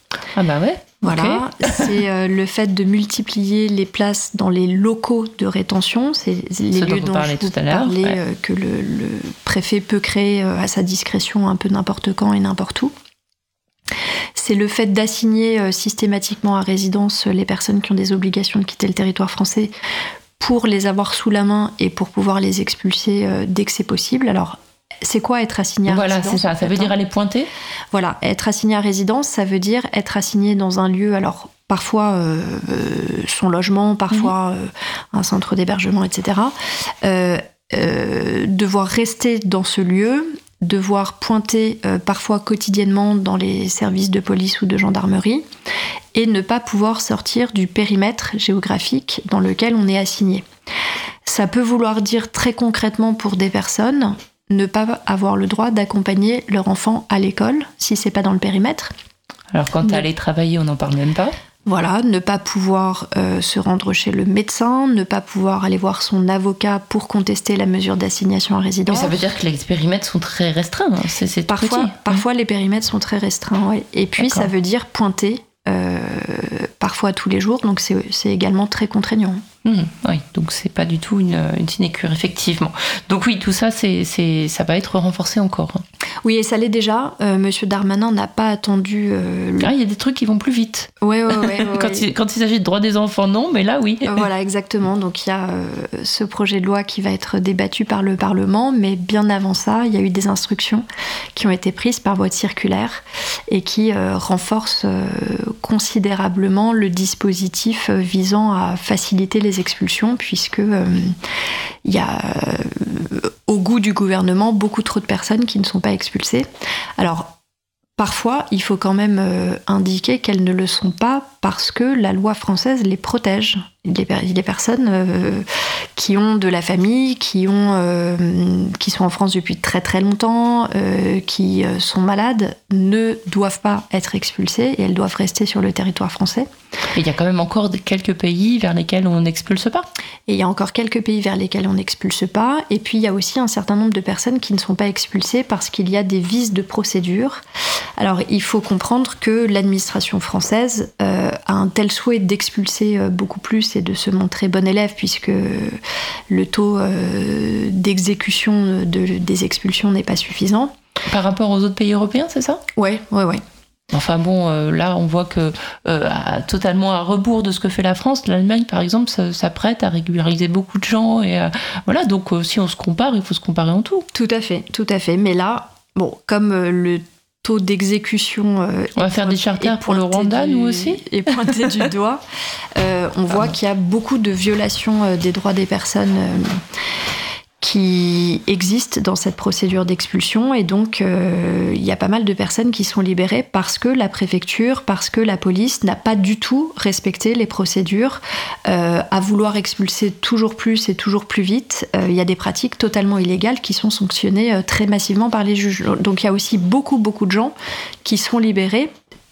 Ah bah ouais. Voilà, c'est le fait de multiplier les places dans les locaux de rétention, c'est les lieux dont, je tout à parlais, que le, préfet peut créer à sa discrétion un peu n'importe quand et n'importe où c'est le fait d'assigner euh, systématiquement à résidence euh, les personnes qui ont des obligations de quitter le territoire français pour les avoir sous la main et pour pouvoir les expulser euh, dès que c'est possible. Alors, c'est quoi être assigné à résidence Voilà, c'est ça. Ça veut dire aller pointer Voilà, être assigné à résidence, ça veut dire être assigné dans un lieu, alors parfois son logement, parfois mhm. un centre d'hébergement, etc. devoir rester dans ce lieu devoir pointer euh, parfois quotidiennement dans les services de police ou de gendarmerie et ne pas pouvoir sortir du périmètre géographique dans lequel on est assigné. Ça peut vouloir dire très concrètement pour des personnes ne pas avoir le droit d'accompagner leur enfant à l'école si c'est pas dans le périmètre. Alors quand tu allé travailler, on n'en parle même pas voilà, ne pas pouvoir euh, se rendre chez le médecin, ne pas pouvoir aller voir son avocat pour contester la mesure d'assignation à résidence. ça veut dire que les périmètres sont très restreints. Hein. C'est, parfois, parfois les périmètres sont très restreints. Ouais. Et puis ça veut dire pointer euh, parfois tous les jours, donc c'est également très contraignant. Mmh, oui, donc c'est pas du tout une, une sinecure, effectivement. Donc oui, tout ça, c'est, ça va être renforcé encore. Hein. Oui, et ça l'est déjà. Euh, Monsieur Darmanin n'a pas attendu. Euh, ah, il y a des trucs qui vont plus vite. Oui, oui, oui. quand, il, quand il s'agit de droits des enfants, non, mais là, oui. voilà, exactement. Donc il y a ce projet de loi qui va être débattu par le Parlement, mais bien avant ça, il y a eu des instructions qui ont été prises par voie circulaire et qui renforcent considérablement le dispositif visant à faciliter les expulsions, puisque euh, il y a euh, au goût du gouvernement beaucoup trop de personnes qui ne sont pas expulsées. Alors Parfois, il faut quand même euh, indiquer qu'elles ne le sont pas parce que la loi française les protège. Les, personnes euh, qui ont de la famille, qui, ont, euh, qui sont en France depuis très très longtemps, qui sont malades, ne doivent pas être expulsées et elles doivent rester sur le territoire français. Et il y a quand même encore quelques pays vers lesquels on n'expulse pas. Et il y a encore quelques pays vers lesquels on n'expulse pas. Et puis il y a aussi un certain nombre de personnes qui ne sont pas expulsées parce qu'il y a des vices de procédure Alors, il faut comprendre que l'administration française a un tel souhait d'expulser beaucoup plus et de se montrer bon élève, puisque le taux d'exécution des expulsions n'est pas suffisant. Par rapport aux autres pays européens, c'est ça? Oui, oui, oui. Enfin bon, euh, là, on voit que euh, totalement à rebours de ce que fait la France, l'Allemagne, par exemple, s'apprête à régulariser beaucoup de gens. Et euh, voilà, donc si on se compare, il faut se comparer en tout. Tout à fait, tout à fait. Mais là, bon, comme le taux d'exécution. on va faire des charters pour le Rwanda, nous aussi Et pointé du doigt. on voit qu'il y a beaucoup de violations des droits des personnes qui existe dans cette procédure d'expulsion et donc euh, il y a pas mal de personnes qui sont libérées parce que la préfecture, parce que la police n'a pas du tout respecté les procédures euh, à vouloir expulser toujours plus et toujours plus vite. Euh, il y a des pratiques totalement illégales qui sont sanctionnées très massivement par les juges. Donc il y a aussi beaucoup beaucoup de gens qui sont libérés